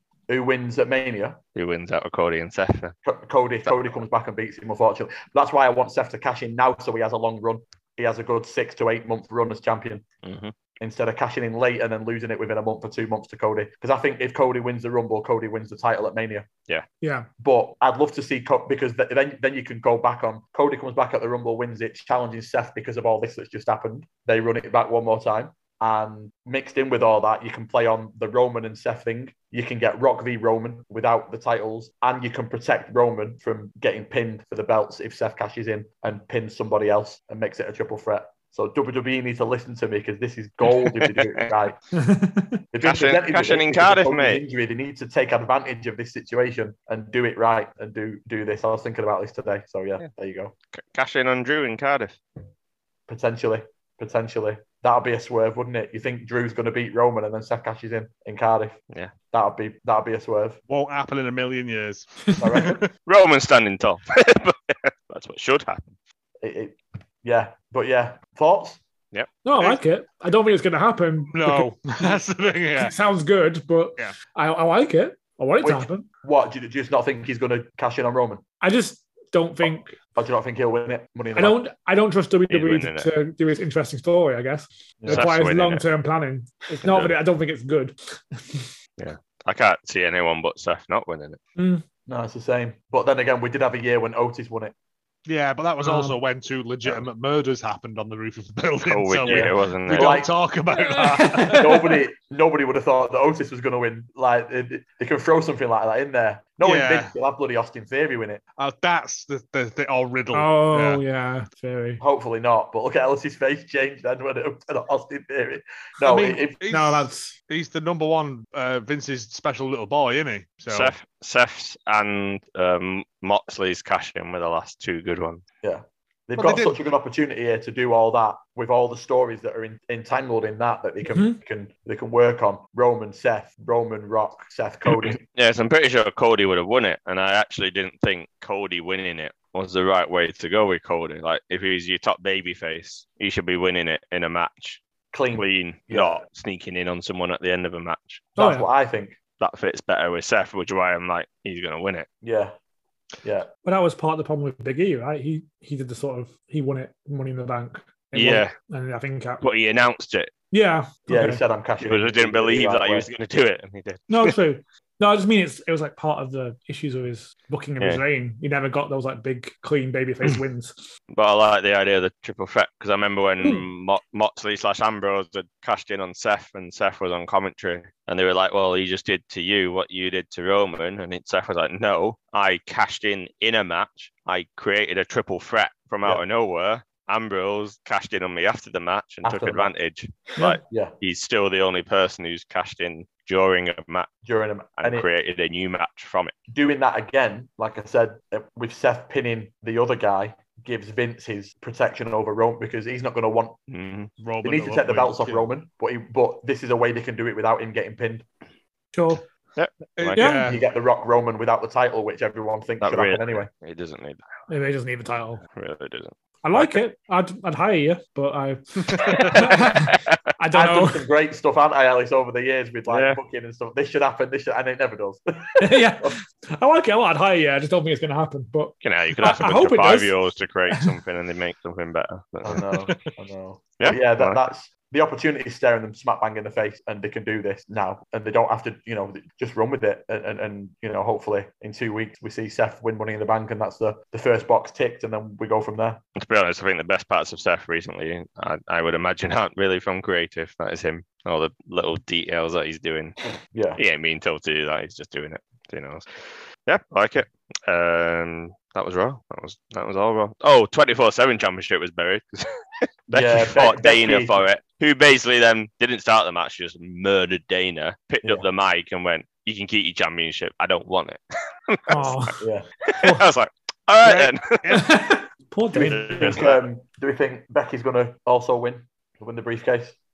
Who wins at Mania? Who wins out of Cody and Seth? then? Co- Cody. Cody comes back and beats him. Unfortunately, that's why I want Seth to cash in now, so he has a long run. He has a good six to eight month run as champion Mhm. instead of cashing in late and then losing it within a month or two months to Cody. Because I think if Cody wins the Rumble, Cody wins the title at Mania. yeah. But I'd love to see Co- because th- then then you can go back on Cody comes back at the Rumble, wins it, challenges Seth because of all this that's just happened. They run it back one more time, and mixed in with all that, you can play on the Roman and Seth thing. You can get Rock v Roman without the titles, and you can protect Roman from getting pinned for the belts if Seth cashes in and pins somebody else and makes it a triple threat. So WWE needs to listen to me because this is gold if they do it right. They've been Cash in- presented with cash in it in because of Cardiff, Kobe's mate. Injury. They need to take advantage of this situation and do it right and do do this. I was thinking about this today. So yeah, there you go. C- cash in on Drew in Cardiff. Potentially, potentially. That'd be a swerve, wouldn't it? You think Drew's going to beat Roman and then Seth Cash is in in Cardiff? Yeah. that'd be that'd be a swerve. Won't happen in a million years. I reckon. Roman standing tall. But That's what should happen. It, it, yeah, but yeah. Thoughts? No, I like it. I don't think it's going to happen. no, that's the thing. because Yeah. It sounds good, but Yeah. I, I like it. I want it to Wait. happen. What do you, do you just not think he's going to cash in on Roman? I just don't think Or do you not think he'll win it? Money in the I Bank? don't I don't trust WWE winning to, to do its interesting story, I guess. Yeah. It Seth's requires winning it. long term planning. It's not that I don't think it's good. I can't see anyone but Seth not winning it. No, it's the same. But then again, we did have a year when Otis won it. Yeah, but that was Um, also when two legitimate murders happened on the roof of the building. Covid so year, we, wasn't we it? don't Oh, Like- talk about that. nobody nobody would have thought that Otis was going to win. Like they, they can throw something like that in there. No Yeah. one did. You'll have bloody Austin Theory win it. Uh, that's the, the, the old riddle. Oh yeah, very. Hopefully not. But look at Ellis's face change then when it was Austin Theory. No, I mean, if, he's, No, that's he's the number one uh, Vince's special little boy, isn't he? So Seth, Seth's and um, Moxley's cash in were the last two good ones. they've Well, got they did- such a good opportunity here to do all that with all the stories that are in, entangled in that that they can Mm-hmm. can they can work on. Roman, Seth, Roman, Rock, Seth, Cody. Yes, I'm pretty sure Cody would have won it, and I actually didn't think Cody winning it was the right way to go with Cody. Like, if he's your top baby face, he should be winning it in a match, Clean. clean, Yeah. not sneaking in on someone at the end of a match. Oh, That's yeah. what I think. That fits better with Seth, which is why I'm like, he's gonna win it. Yeah. Yeah. But that was part of the problem with Big E, right? He he did the sort of he won it money in the bank. It Yeah. won, and I think I- But he announced it yeah. Yeah, okay. he said I'm cashing. because I in." didn't believe Right that he away. was gonna do it, and he did. No, true. No, I just mean it's it was like part of the issues with his booking of his Yeah. reign. He never got those like big clean babyface wins. But I like the idea of the triple threat because I remember when Hmm. Mo- Moxley slash Ambrose had cashed in on Seth and Seth was on commentary and they were like, "Well, he just did to you what you did to Roman," and it, Seth was like, "No, I cashed in in a match. I created a triple threat from out Yeah. of nowhere." Ambrose cashed in on me after the match and After took the match. advantage. Yeah. Like Yeah, he's still the only person who's cashed in during a match during him. and, And it, created a new match from it. doing that again, like I said, uh, with Seth pinning the other guy, gives Vince his protection over Roman because he's not going to want. Mhm. Roman They need to will take the win. belts off Yeah. Roman, but he, but this is a way they can do it without him getting pinned. Sure. Uh, Yeah. Yeah. You get the Rock Roman without the title, which everyone thinks That should really- happen anyway. He doesn't need that. Maybe he doesn't need the title. Really doesn't. I like it. I'd I'd hire you, but I I don't I've done know. some great stuff, haven't I, Alice, over the years with like Yeah. booking and stuff. This should happen. This should, and it never does. yeah, I like it a lot. I'd hire you. I just don't think it's going to happen. But You know, you could I- ask a I bunch hope of it does. five year olds to create something and they make something better. But, I know. I know. yeah, But Oh, yeah, no. that, that's the opportunity is staring them smack bang in the face, and they can do this now, and they don't have to, you know, just run with it, and, and, and you know, hopefully in two weeks we see Seth win Money in the Bank, and that's the, the first box ticked, and then we go from there. to be honest, I think the best parts of Seth recently, I, I would imagine, aren't really from creative. That is him. All the little details that he's doing. Yeah, He ain't being told to do that. He's just doing it. Who knows? Yeah, I like it. Um, that was raw. That was that was all raw. Oh, 24 7 championship was buried. Becky Yeah, Be- fought Dana Becky- for it, who basically then didn't start the match, just murdered Dana, picked up the mic and went, You can keep your championship. I don't want it. oh, yeah. I was like, All right Yeah. then. poor Do we Dana. Yeah. think um, do we think Becky's gonna also win win the briefcase?